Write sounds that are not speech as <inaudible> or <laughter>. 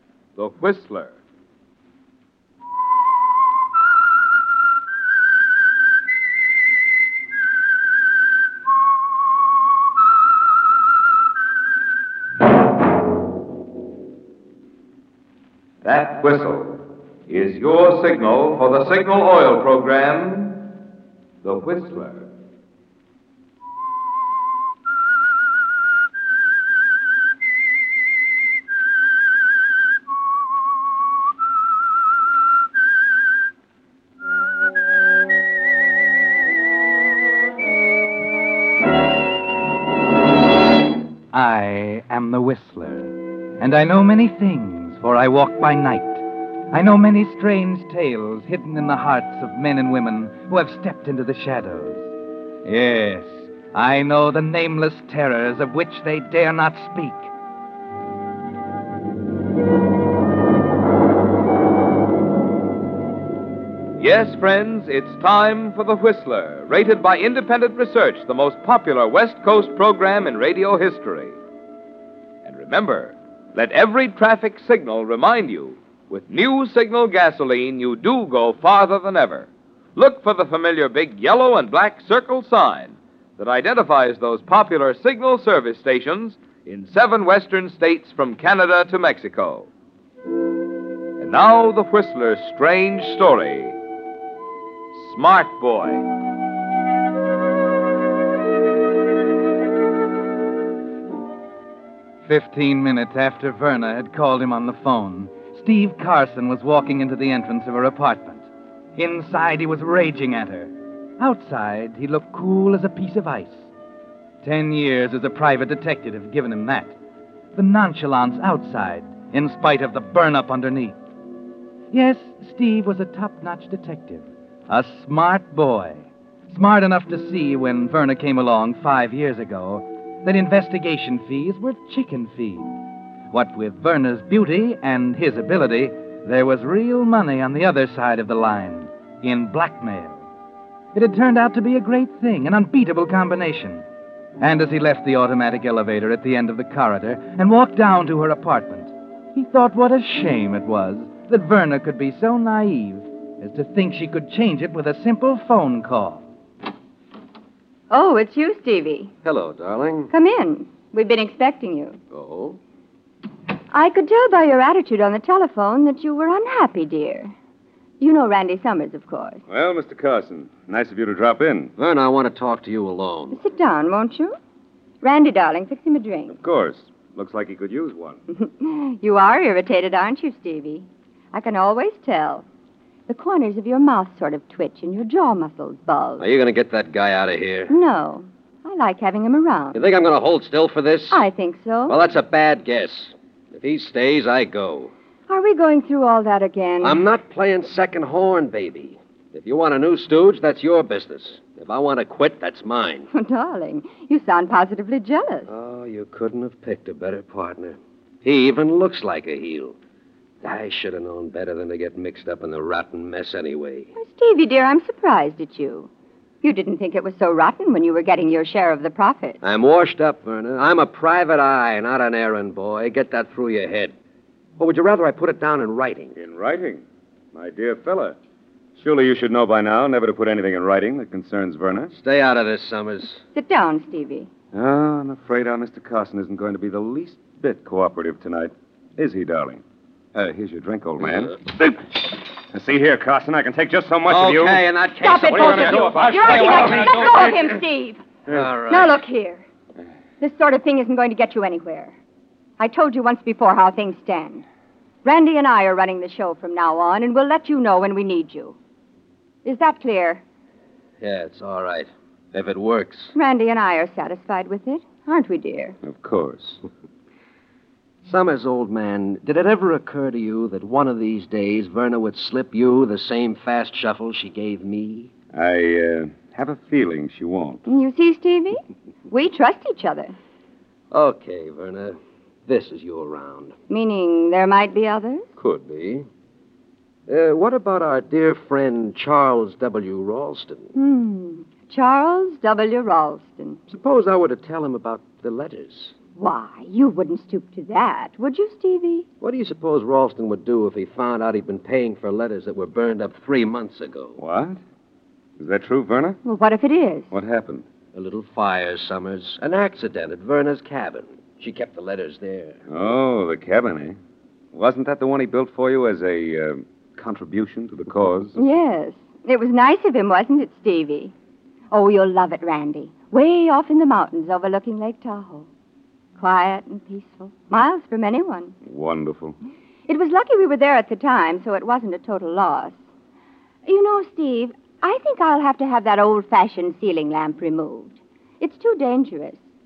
The Whistler. That whistle is your signal for the Signal Oil Program, The Whistler. I am the whistler, and I know many things, for I walk by night. I know many strange tales hidden in the hearts of men and women who have stepped into the shadows. Yes, I know the nameless terrors of which they dare not speak. Yes, friends, it's time for The Whistler, rated by independent research the most popular West Coast program in radio history. And remember, let every traffic signal remind you with new signal gasoline, you do go farther than ever. Look for the familiar big yellow and black circle sign that identifies those popular signal service stations in seven western states from Canada to Mexico. And now, The Whistler's strange story. Smart Boy. Fifteen minutes after Verna had called him on the phone, Steve Carson was walking into the entrance of her apartment. Inside, he was raging at her. Outside, he looked cool as a piece of ice. Ten years as a private detective have given him that. The nonchalance outside, in spite of the burn up underneath. Yes, Steve was a top notch detective, a smart boy. Smart enough to see when Verna came along five years ago that investigation fees were chicken feed. What with Verna's beauty and his ability, there was real money on the other side of the line in blackmail. It had turned out to be a great thing, an unbeatable combination. And as he left the automatic elevator at the end of the corridor and walked down to her apartment, he thought what a shame it was that Verna could be so naive as to think she could change it with a simple phone call. Oh, it's you, Stevie. Hello, darling. Come in. We've been expecting you. Oh? I could tell by your attitude on the telephone that you were unhappy, dear. You know Randy Summers, of course. Well, Mr. Carson, nice of you to drop in. Vern, I want to talk to you alone. Sit down, won't you? Randy, darling, fix him a drink. <laughs> Of course. Looks like he could use one. you are irritated, aren't you, Stevie? I can always tell. The corners of your mouth sort of twitch and your jaw muscles bulge. Are you going to get that guy out of here? No, I like having him around. You think I'm going to hold still for this? I think so. Well, that's a bad guess. If he stays, I go. Are we going through all that again? I'm not playing second horn, baby. If you want a new stooge, that's your business. If I want to quit, that's mine. <laughs> darling, you sound positively jealous. Oh, you couldn't have picked a better partner. He even looks like a heel. I should have known better than to get mixed up in the rotten mess anyway. Why, Stevie, dear, I'm surprised at you. You didn't think it was so rotten when you were getting your share of the profit. I'm washed up, Verna. I'm a private eye, not an errand boy. Get that through your head. Or would you rather I put it down in writing? In writing? My dear fella. Surely you should know by now never to put anything in writing that concerns Verna. Stay out of this, Summers. Sit down, Stevie. Oh, I'm afraid our Mr. Carson isn't going to be the least bit cooperative tonight. Is he, darling? Uh, here's your drink, old man. Now, Uh, See here, Carson, I can take just so much of you. Okay, in that case. Stop it, what are both you gonna of do you. about You're acting like Well, Let go of him, Steve. All right. Now, look here. This sort of thing isn't going to get you anywhere. I told you once before how things stand. Randy and I are running the show from now on, and we'll let you know when we need you. Is that clear? Yeah, it's all right. If it works. Randy and I are satisfied with it, aren't we, dear? Of course. Summers, old man, did it ever occur to you that one of these days Verna would slip you the same fast shuffle she gave me? <laughs> I uh, have a feeling she won't. You see, Stevie? We trust each other, Okay, Verna. This is your round. meaning there might be others. Could be. Uh, what about our dear friend Charles W. Ralston? Hmm. Charles W. Ralston. Suppose I were to tell him about the letters. Why, you wouldn't stoop to that, would you, Stevie? What do you suppose Ralston would do if he found out he'd been paying for letters that were burned up three months ago? What? Is that true, Verna? Well, what if it is? What happened? A little fire, Summers. An accident at Verna's cabin. She kept the letters there. Oh, the cabin, eh? Wasn't that the one he built for you as a uh, contribution to the cause? Mm. Yes. It was nice of him, wasn't it, Stevie? Oh, you'll love it, Randy. Way off in the mountains overlooking Lake Tahoe. Quiet and peaceful. Miles from anyone. Wonderful. It was lucky we were there at the time, so it wasn't a total loss. You know, Steve, I think I'll have to have that old fashioned ceiling lamp removed. It's too dangerous.